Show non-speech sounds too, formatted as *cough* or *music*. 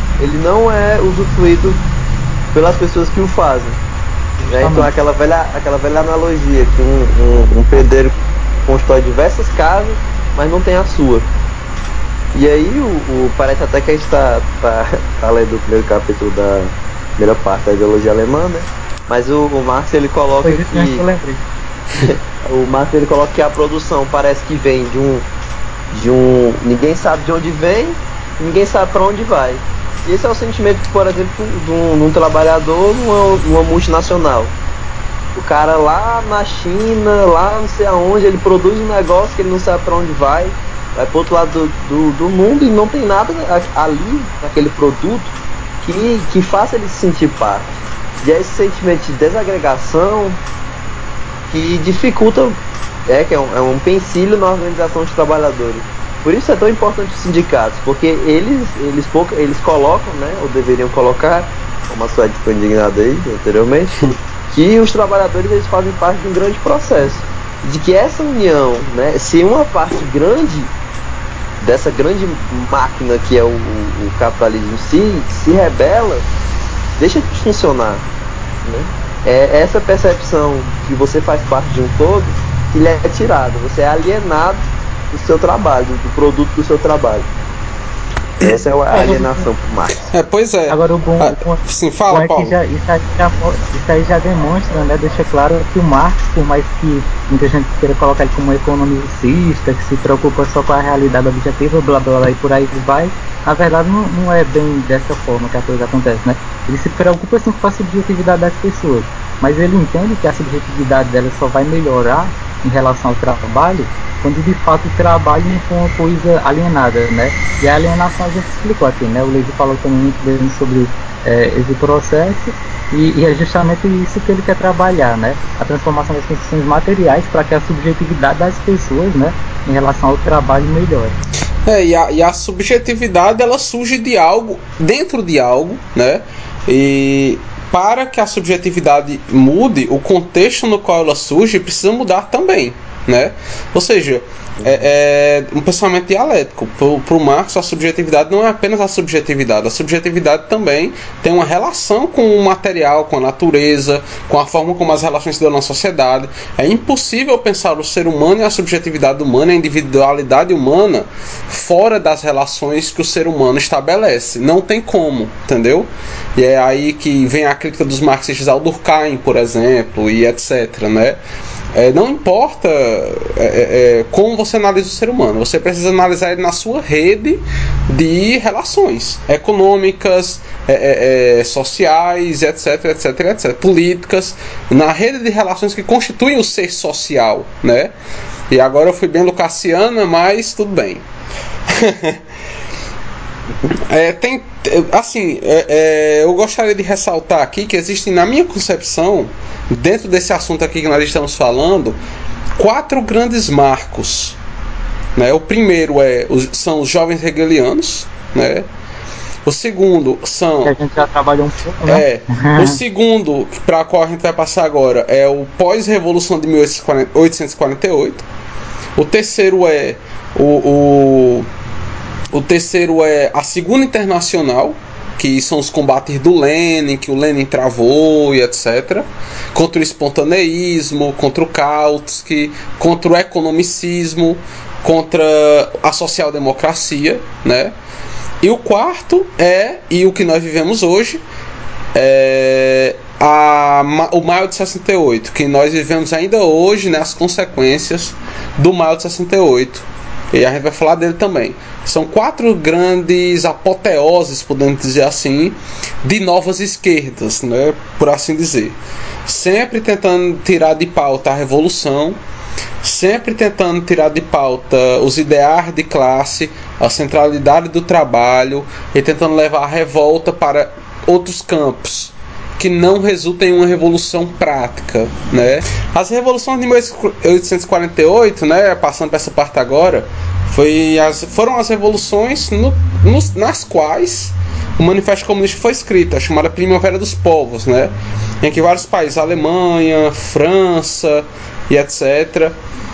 ele não é usufruído pelas pessoas que o fazem. Né? Então aquela velha, aquela velha analogia que um, um, um pedreiro constrói diversas casas, mas não tem a sua. E aí o, o parece até que a gente está tá, *laughs* tá lendo o primeiro capítulo da primeira parte da ideologia alemã, né? Mas o, o Marx ele coloca Foi que. *laughs* o Marx ele coloca que a produção parece que vem de um. de um. ninguém sabe de onde vem, ninguém sabe para onde vai. E esse é o sentimento, por exemplo, de um, de um trabalhador numa, numa multinacional. O cara lá na China, lá não sei aonde, ele produz um negócio que ele não sabe para onde vai, vai pro outro lado do, do, do, mundo e não tem nada ali, naquele produto, que, que faça ele se sentir parte. E é esse sentimento de desagregação que dificulta, é, que é um, é um pensilho na organização de trabalhadores. Por isso é tão importante os sindicatos, porque eles, eles, pouco, eles colocam, né, ou deveriam colocar, como a ficou indignada aí anteriormente, *laughs* que os trabalhadores eles fazem parte de um grande processo. De que essa união, né, se uma parte grande dessa grande máquina que é o, o, capitalismo si, se rebela, deixa de funcionar. Né? É essa percepção que você faz parte de um todo que lhe é tirada. Você é alienado do seu trabalho, do produto do seu trabalho. Essa é a alienação pro Marx. É, pois é. Agora o bom, ah, o sim, fala, bom é Paulo. Já, isso, aí já, isso, aí já, demonstra, né, deixa claro que o Marx, por mais que muita gente queira colocar ele como economicista, que se preocupa só com a realidade objetiva, blá blá blá e por aí vai, na verdade não, não é bem dessa forma que a coisa acontece, né? Ele se preocupa sim com a subjetividade das pessoas, mas ele entende que a subjetividade dela só vai melhorar em relação ao trabalho quando de fato o trabalho não for uma coisa alienada, né? E a alienação a gente explicou aqui, né? O Levi falou também muito bem sobre é, esse processo e, e, é justamente isso que ele quer trabalhar, né? A transformação das condições materiais para que a subjetividade das pessoas, né, em relação ao trabalho melhore. É, e a, e a subjetividade ela surge de algo, dentro de algo, né? E para que a subjetividade mude, o contexto no qual ela surge precisa mudar também né? Ou seja, é, é um pensamento dialético. Para o Marx, a subjetividade não é apenas a subjetividade. A subjetividade também tem uma relação com o material, com a natureza, com a forma como as relações se dão na sociedade. É impossível pensar o ser humano e a subjetividade humana, a individualidade humana, fora das relações que o ser humano estabelece. Não tem como, entendeu? E é aí que vem a crítica dos marxistas ao Durkheim, por exemplo, e etc. Né? É, não importa é, é, é, como você analisa o ser humano, você precisa analisar ele na sua rede de relações econômicas, é, é, é, sociais, etc, etc, etc, políticas, na rede de relações que constituem o ser social, né? E agora eu fui bem lucassiana, mas tudo bem. *laughs* é, tem, assim, é, é, eu gostaria de ressaltar aqui que existem, na minha concepção, dentro desse assunto aqui que nós estamos falando, quatro grandes marcos. Né? O primeiro é, são os jovens hegelianos, né? O segundo são. Que a gente já trabalhou um pouco, né? É. *laughs* o segundo, para qual a gente vai passar agora, é o pós-revolução de 1848. O terceiro é o, o, o terceiro é a Segunda Internacional, que são os combates do Lenin, que o Lenin travou e etc. Contra o espontaneísmo, contra o Kautsky, contra o economicismo, contra a social-democracia, né? E o quarto é, e o que nós vivemos hoje, é a, o maio de 68, que nós vivemos ainda hoje né, consequências do maio de 68. E a gente vai falar dele também. São quatro grandes apoteoses, podemos dizer assim, de novas esquerdas, né, por assim dizer. Sempre tentando tirar de pauta a revolução, sempre tentando tirar de pauta os ideais de classe, a centralidade do trabalho e tentando levar a revolta para outros campos que não resultem em uma revolução prática, né? As revoluções de 1848, né, passando para essa parte agora, foi as, foram as revoluções no, no, nas quais o Manifesto Comunista foi escrito, a chamada Primavera dos Povos, né? Em que vários países, Alemanha, França e etc.,